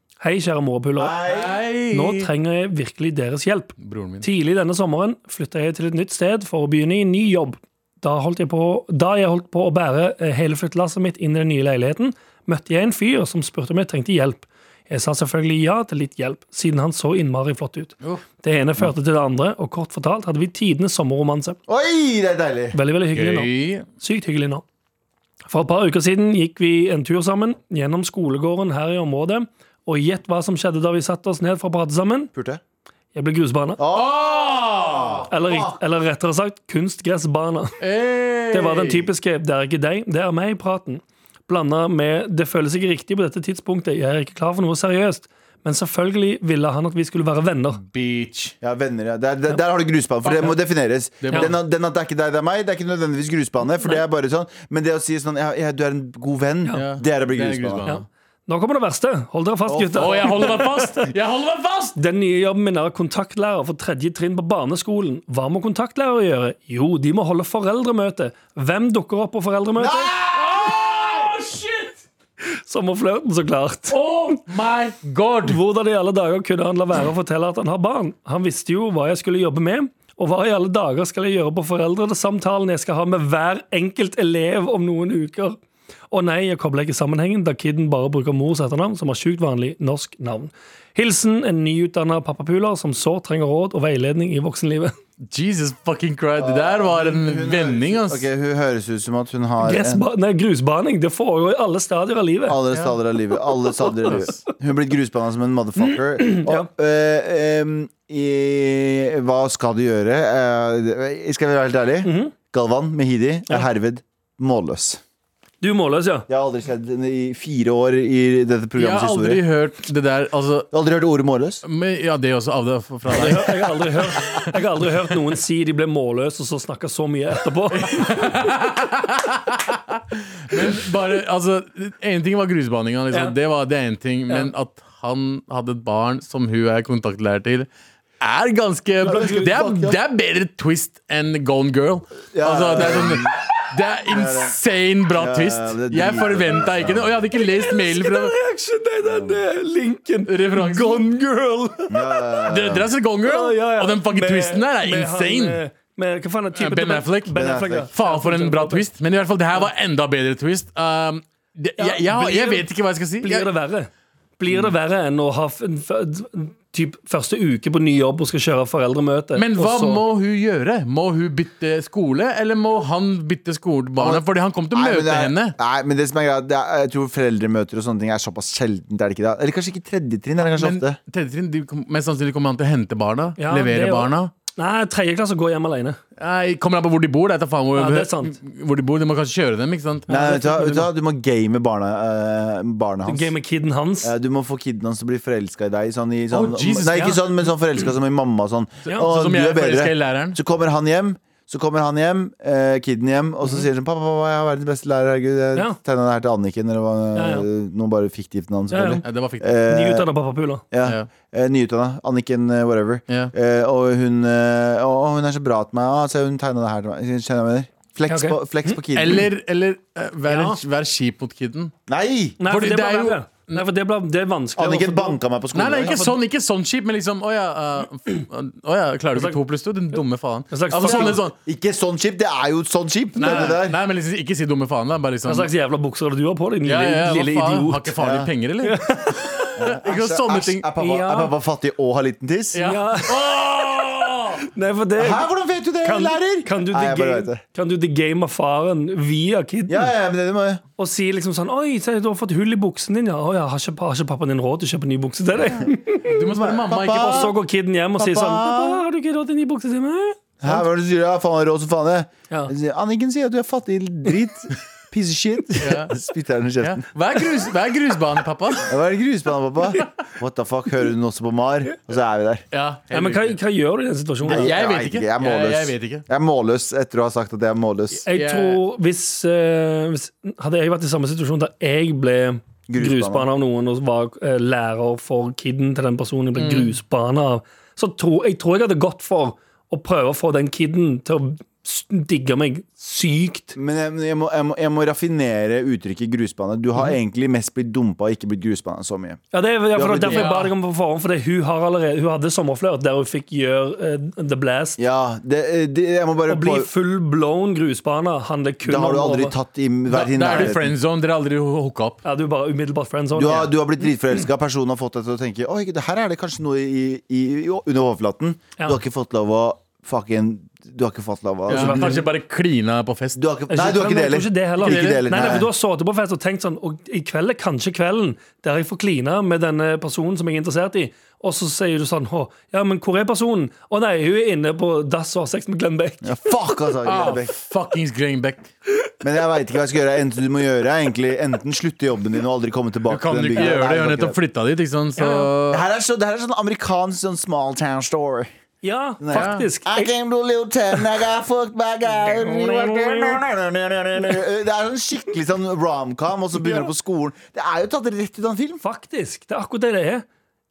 Hei, kjære morapulere. Hei! Nå trenger jeg virkelig deres hjelp. Broren min. Tidlig denne sommeren flytta jeg til et nytt sted for å begynne i ny jobb. Da, holdt jeg på, da jeg holdt på å bære eh, hele flyttelasset mitt inn i den nye leiligheten, møtte jeg en fyr som spurte om jeg trengte hjelp. Jeg sa selvfølgelig ja til litt hjelp, siden han så innmari flott ut. Det ene førte til det andre, og kort fortalt hadde vi tidenes sommerromanse. Oi, det er deilig! Veldig, veldig hyggelig. nå. Gøy. Sykt hyggelig nå. For et par uker siden gikk vi en tur sammen gjennom skolegården her i området, og gjett hva som skjedde da vi satte oss ned for å prate sammen? Pulte? Jeg ble grusbane. Eller, rikt- eller rettere sagt kunstgressbane. Hey! Det var den typiske 'det er ikke deg, det er meg'-praten. Blanda med 'det føles ikke riktig på dette tidspunktet, jeg er ikke klar for noe seriøst'. Men selvfølgelig ville han at vi skulle være venner. Beach. Ja, venner, ja. Der, der, der har du grusbane, for det må defineres. må- Den, at- den at det er ikke deg, det er meg, det er ikke nødvendigvis grusbane. For det er bare sånn Men det å si sånn ja, ja, Du er en god venn, det er å bli Det er grusbane. grusbane. Ja. Nå kommer det verste. Hold dere fast, gutter. Å, jeg holder meg fast! Jeg holder meg fast! Den nye jobben min er kontaktlærer for tredje trinn på barneskolen. Hva må kontaktlærere gjøre? Jo, de må holde foreldremøte. Hvem dukker opp på foreldremøte? Oh, shit! Sommerflørten, så klart. Oh my god! Hvordan i alle dager kunne han la være å fortelle at han har barn? Han visste jo hva jeg skulle jobbe med. Og hva i alle dager skal jeg gjøre på foreldresamtalen jeg skal ha med hver enkelt elev om noen uker? Og nei, jeg kobler ikke sammenhengen da kiden bare bruker mors etternavn, som har sjukt vanlig norsk navn. Hilsen en nyutdanna pappapuler som sårt trenger råd og veiledning i voksenlivet. Jesus fucking Christ. Det der var en vending, ass. Ok, Hun høres ut som at hun har en, Gressba nei, grusbaning. Det foregår i alle stadier av livet. alle stader av livet. Alle stader av livet Hun blir grusbehandla som en motherfucker. Og, eh, em, i, hva skal du gjøre? Eh, skal jeg være helt ærlig? Mhm. Galvan Mehidi er herved målløs. Du er målløs, ja. Jeg har aldri sett henne i fire år i dette Jeg programmets har aldri historie. hørt det der, altså Du har aldri hørt ordet målløs? men, Ja, det er også av det fra Jeg deg. har, jeg, har aldri hørt, jeg har aldri hørt noen si de ble målløse og så snakke så mye etterpå. Men bare, altså En ting var grusbaninga, liksom. Ja. det var det er en ting. Men at han hadde et barn som hun er kontaktlærer til, er ganske Det er, det er bedre twist enn Gone Girl. Ja, altså, det, er ja, sånn, det er insane bra Ja, ja, twist. det er Jeg dritbra. forventa ikke det, og jeg hadde ikke lest mailen fra Reaksjon, nei, nei, det er linken. referansen. Gone girl! Dere dere har sett Gone Girl? Og den fucking Med- twisten der er med insane. Han, eh, med, hva faen er typen? Ben til Affleck. Ben Affleck, ja. Faen for en bra twist. Men i hvert fall, det her var enda bedre twist. Um, det, jeg, jeg, jeg, blir- vet ikke hva jeg skal si. Blir det verre? Blir det verre enn å ha f- en f- en typ første uke på ny jobb og skal kjøre foreldremøte? Men og hva så- må hun gjøre? Må hun bytte skole, eller må han bytte skole til barna? Fordi han kom til å Nei, men møte det er- henne. Nei, men det som er greit, det er, jeg tror foreldremøter og sånne ting er såpass sjeldent. Er det ikke det? Eller kanskje ikke tredje trinn? Er det kanskje Men ofte? tredje trinn, de kom, mest sannsynlig kommer han til å hente barna. Ja, levere det er jo- barna. Nei, tredje klasse går hjem alene. Nei, kommer an på hvor de bor. Det er, faen hvor, Ja, det er sant. hvor de bor. De må kanskje kjøre dem, ikke sant? Nei, vet du, hva- vet du, hva? du må game barna, eh, barnet hans. Game of kiden hans. Ja, du må få kiden hans til å bli forelska i deg. Sånn, i, sånn, Oh, Jesus, nei, ikke ja. sånn, men sånn forelska som i mamma. Sånn. Ja, «Å, Sånn som du jeg er bedre». forelska i læreren. Så kommer han hjem, så kommer han hjem, eh, kiden hjem, og så sier han sånn Pappa, pappa, jeg har verdens beste lærer, herregud. Jeg Ja. tegna det her til Anniken, eller hva, Ja, ja. noe bare fiktivt navn, Ja, ja. selvfølgelig. Ja, det var fiktivt. Eh, Nyutdanna pappapuler. ja. Ja. Eh, Nyutdanna. Anniken eh, whatever. Ja. Eh, og hun, eh, å, å, hun er så bra til meg. Å, se, hun tegna det her til meg. Skjønner du hva jeg mener? Flex, Ja, ok. på, flex på kiden. Mm. Eller, eller eh, vær, Ja. vær kjip mot kiden. Nei! Nei, Fordi for det, det ble er jo- verre. Nei, for det, ble, det er vanskelig. Anniken banka meg på Nei, skolen. nei, Ja, ikke for- sånn ikke sånn kjip, men liksom Å ja, eh, f- å ja klarer du ikke to pluss to? Din dumme faen. En slags Altså, sånne, fucking- sånn, Ikke sånn skip, det er jo sånn skip! nei, det nei, der. nei, men liksom, ikke si dumme faen, da. Bare liksom Hva slags jævla bukser du har på deg, din Ja, lille, ja, lille hva faen? Har idiot? ikke faren din penger, eller? Ikke sant, Æsj, altså, sånne æsj, ting. Er pappa, Ja. er pappa fattig og har liten tiss? Ja. Nei, for det Hæ, hvordan vet du det, kan, lærer? kan du Nei, jeg bare de-game- vet det. kan du de-game av faren via kiden? Ja, ja, men det må jeg Og si liksom sånn Oi, se, du har fått hull i buksen din, ja. Å ja, har ikke, har ikke pappaen din råd til å kjøpe ny bukse til deg? Du må spørre mamma, Og ikke pappa. så går kiden hjem og sier sånn Pappa. Pappa, har du ikke råd til ny bukse til meg? Hæ, hva er det du sier? Ja, faen, jeg har råd som faen jeg. Ja. Jeg sier, Anniken sier at du er fattig drit Piece of shit Spytter henne i Ja. kjeften Hva er, grus, hva er grusbane, pappa? Hva er det grusbanen, pappa? What the fuck, hører du den også på Mar? Og så er vi der Ja, Ja, men hva, hva gjør du i den situasjonen? jeg vet ikke. Jeg er Jeg, målløs jeg vet ikke. Jeg er målløs etter å ha sagt at jeg er målløs Jeg Jeg- tror hvis, eh, hvis Hadde jeg vært i samme situasjon der jeg ble Grusbane. grusbane av noen og var eh, lærer for kiden til den personen jeg Mm. ble grusbane av, så tror jeg tror jeg hadde gått for å prøve å få den kiden til å s- digge meg sykt. Men jeg, men jeg, må, jeg, må, jeg må raffinere uttrykket grusbane Du har egentlig mest blitt dumpa og ikke blitt grusbane så mye Ja, det er ja, for det er derfor jeg Ja. ba deg om på forhånd, fordi hun, har allerede, hun hadde sommerflørt der hun fikk gjøre eh, The Blast. Ja, det, det, jeg må bare Å bli på- full blown grusbane handler kun Da har du om aldri å- tatt i Da, vært i da er du nærheten. friend zone. Dere har aldri hooka opp. Ja, du er bare umiddelbart friends Du har, du har blitt dritforelska, personen har fått deg til å tenke Oi, det her er det kanskje noe i, i, i, under overflaten. Ja. Du har ikke fått lov å fucking Du har ikke fått lov å Ja, kanskje bare klina på fest. du har ikke, Nei, du har ikke det Jeg heller. tror Ikke det heller. Ikke det heller, Nei, nei, nei. for du har sittet på fest og tenkt sånn og I kveld er kanskje kvelden der jeg får kline med denne personen som jeg er interessert i. Og så sier du sånn Hå, Ja, men hvor er personen? Å nei, hun er inne på dass og har sex med Glenn Beck. Ja, fuck, altså. Ah, Glenn Beck. fuckings Green Beck. Men jeg veit ikke hva jeg skal gjøre. Enten du må gjøre er egentlig Enten slutte i jobben din og aldri komme Du tilbake kan den ikke bygda. gjøre Nei, det. Jeg har kan ikke nettopp flytta dit, ikke sant. Så det. her er, så, det her er sånn amerikansk sånn small town store. Ja, faktisk. I Jeg, came to little town, I got fucked by a guy Det er sånn skikkelig sånn romcom, og så begynner du på skolen. Det er jo tatt rett ut av en film. faktisk. Det er akkurat det det er.